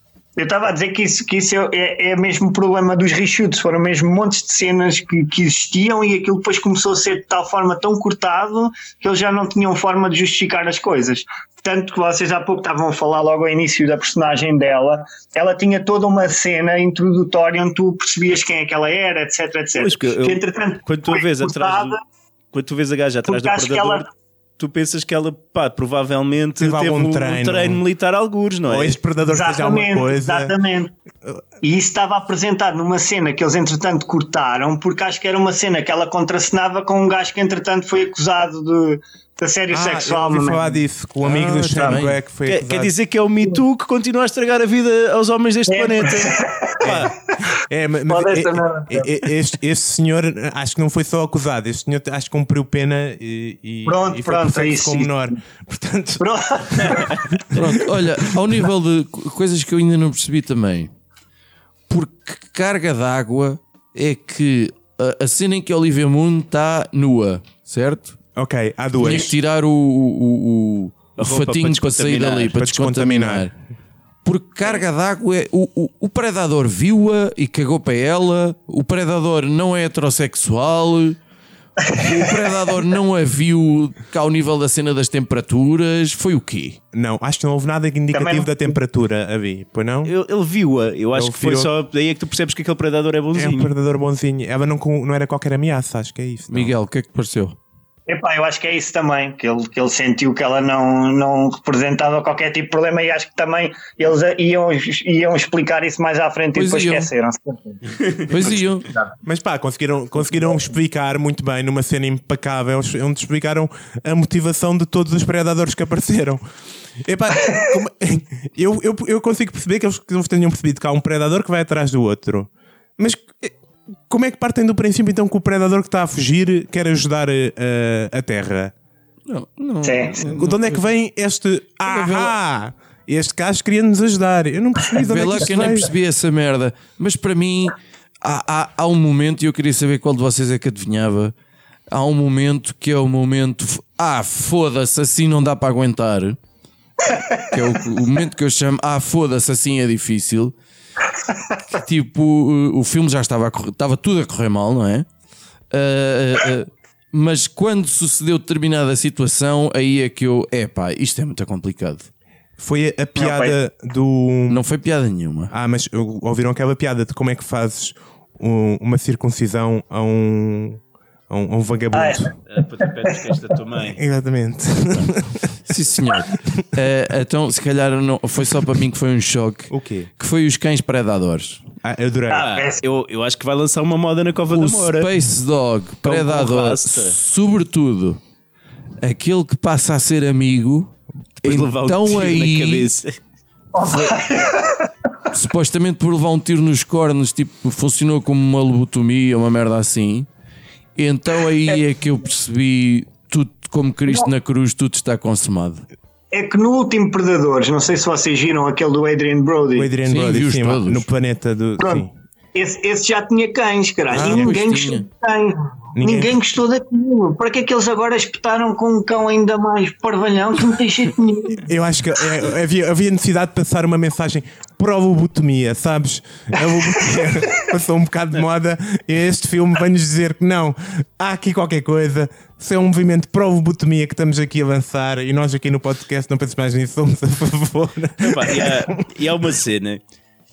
Eu estava a dizer que isso, que isso é, é, é mesmo o problema dos reshoots, foram mesmo montes de cenas que, que existiam e aquilo depois começou a ser de tal forma tão cortado que eles já não tinham forma de justificar as coisas. Tanto que vocês há pouco estavam a falar logo ao início da personagem dela, ela tinha toda uma cena introdutória onde tu percebias quem é que ela era, etc, etc. Pois, que eu- que entretanto, Quando tu a foi vês atrás do, cortada, quando tu vês a gaja atrás do Porque acho que predador, ela- tu pensas que ela pá, provavelmente Teve teve, algum um treino. treino. militar algures, não é? Ou este predador fez alguma Exatamente, coisa. exatamente. E isso estava apresentado numa cena que eles entretanto cortaram, porque acho que era uma cena que ela contracenava com um gajo que entretanto foi acusado de, de assédio Ah, sexual. eu ouvi não é? falar disso. que O amigo do Shane Ah, bem. Black foi Quer, acusado. quer dizer que é o Me Too que continua a estragar a vida aos homens deste É. planeta. Pá, É, mas, mas Pode é- ser, não. é- é- este, este senhor acho que não foi só acusado, este senhor acho que cumpriu pena e, e, Pronto, e foi pronto, processos é isso, com isso. menor. Portanto, Pronto. Pronto, olha, ao nível de co- coisas que eu ainda não percebi também. porque carga d'água é que a, a cena em que Olivia Moon está nua, certo? Ok, há Tinha que duas. tirar o, o- o- o A roupa fatinho para para, sair descontaminar, dali, para, para descontaminar. Porque carga d'água é. O, o, o predador viu-a e cagou para ela. O predador não é heterossexual. O predador não a viu cá ao nível da cena das temperaturas. Foi o quê? Não, acho que não houve nada Também indicativo não- da temperatura, Avi, pois não? Ele, ele viu-a, eu acho Ele que foi viu-a. só. Daí é que tu percebes que aquele predador é É um bonzinho. predador bonzinho. Ela não, com- não era qualquer ameaça, acho que é isso. não? Miguel, o que é que te pareceu? Epá, eu acho que é isso também, que ele, que ele sentiu que ela não, não representava qualquer tipo de problema e acho que também eles a- iam, iam explicar isso mais à frente Pois e depois iam. esqueceram-se. Pois iam. Mas pá, conseguiram, conseguiram explicar muito bem numa cena impecável, onde explicaram a motivação de todos os predadores que apareceram. Epá, como- eu, eu, eu consigo perceber que eles, que eles tenham percebido que há um predador que vai atrás do outro. Mas eh, como é que partem do princípio então que o predador que está a fugir quer ajudar eh, a, a Terra? Não, não. Sim, sim. De onde é que vem este. Ah, este gajo queria nos ajudar. Eu não percebi de onde Vê é que lá isto que eu nem veio. percebi essa merda. Mas para mim, há, há, há um momento, e eu queria saber qual de vocês é que adivinhava. Há um momento que é o momento. f- Ah, foda-se, assim não dá para aguentar. Que é o, o momento que eu chamo. Ah, foda-se, assim é difícil. Que, tipo, o, o filme já estava a correr, estava tudo a correr mal, não é? Ah, ah, ah, mas quando sucedeu determinada situação, aí é que eu. Epá, isto é muito complicado. Foi a piada do. Não foi piada nenhuma. Ah, mas ouviram aquela piada de como é que fazes um- uma circuncisão a um, a um, a um vagabundo? Ah, puta, pedes que esta tua mãe. Exatamente. Sim, senhor. Eh, então, se calhar não, foi só para mim que foi um choque. O quê? Que foi os cães predadores. Ah, eu adorei. Ah, eu, eu acho que vai lançar uma moda na Cova da O Moura. Space É um Dog com predador, raça. sobretudo aquele que passa a ser amigo, Depois levar um então tiro aí, na cabeça. supostamente por levar um tiro nos cornos, tipo, funcionou como uma lobotomia, uma merda assim. Então aí é que eu percebi tudo como Cristo na cruz, tudo está consumado. É que no último Predadores, não sei se vocês viram aquele do Adrian Brody, o Adrian Sim, vi Brody, os sim, todos. no planeta do. Pronto. Sim. Esse, esse já tinha cães, caralho. Ah, E ninguém pois gostou tinha. de cães. Ninguém- Ninguém... gostou daquilo. Para que é que eles agora espetaram com um cão ainda mais parvalhão que não tem jeito nenhum? Eu acho que é, havia, havia necessidade de passar uma mensagem pró-lobotomia, sabes? A lobotomia passou um bocado de moda e este filme vem-nos dizer que não, há aqui qualquer coisa. Se é um movimento pró-lobotomia que estamos aqui a lançar e nós aqui no podcast, não penses mais nisso, somos a favor. Pá, e, há, e há uma cena